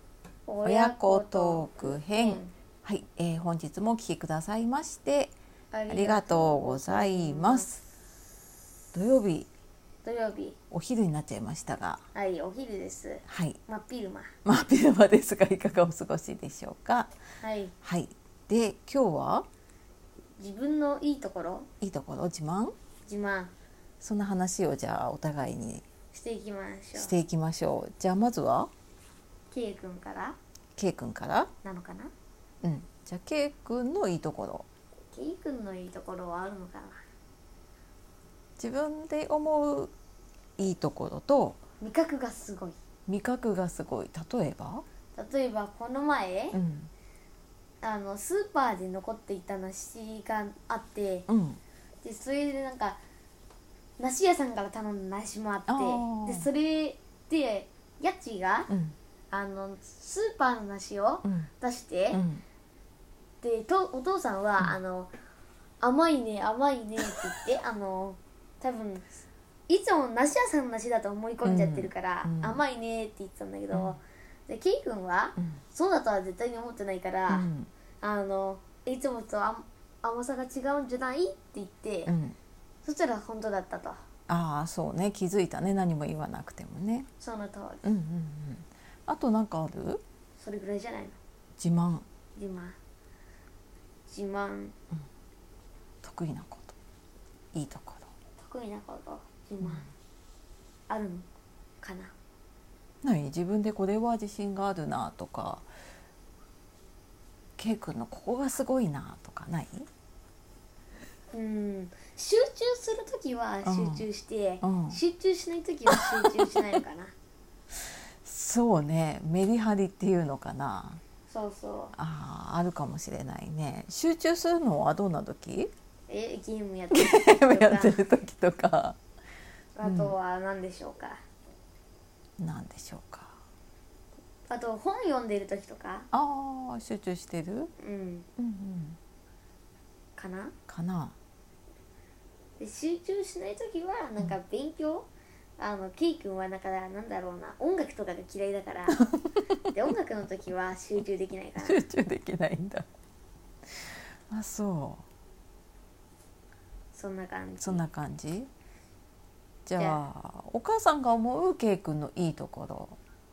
親子トーク編。はい、えー本日もお聞きくださいましてあありがとうございます。土曜日土曜日、お昼になっちゃいましたが、はい、お昼です。はい、まあ、昼間。 まあ昼間ですがいかがお過ごしでしょうか。はい、はい、で今日は自分のいいところ、いいところ自慢自慢そんな話をじゃあお互いにしていきましょしう。ていきましょう。じゃあまずはけいくんから、けいくんから、なのかな。うん、じゃあけいくんのいいところ。けいくんのいいところはあるのかな。自分で思ういいところと味覚がすごい。味覚がすごい例えば、例えば、この前、うんあの、スーパーで残っていた梨があって、うん、で、それで、なんか。梨屋さんから頼んだ梨もああーって、で、それで、やっちーが。うんあのスーパーの梨をうん出して、うんでとお父さんは、うんあの甘いね甘いねって言ってあの多分いつも梨屋さんの梨だと思い込んじゃってるから、うんうん甘いねって言ってたんだけど、でケイ君はうんそうだとは絶対に思ってないから、うんあのいつもとあん甘さが違うんじゃないって言って、うんそしたら本当だったとああそうね気づいたね何も言わなくてもね、その通りうんうんうん、あとなんかあるそれぐらいじゃないの自慢自慢自慢得意なこといいところ得意なこと自慢、あるのかな何自分でこれは自信があるなとかけいくんのここがすごいなとかない、うん集中する時は集中して、うん集中しない時は集中しないのか なそうねメリハリっていうのかなそうそうあーあるかもしれないね集中するのはどんな時 えゲームやってるゲ時ームやってとかる時とかあとは何でしょうか、なんでしょうかあと本読んでる時とかあー集中してる、うんうんうん、かなかな で集中しない時はなんか勉強、あのケイ君はなんかなんだろうな音楽とかが嫌いだ からで音楽の時は集中できないから集中できないんだあそそんな感うじそんな感じじゃじあお母さんが思うケイくんのいいところ、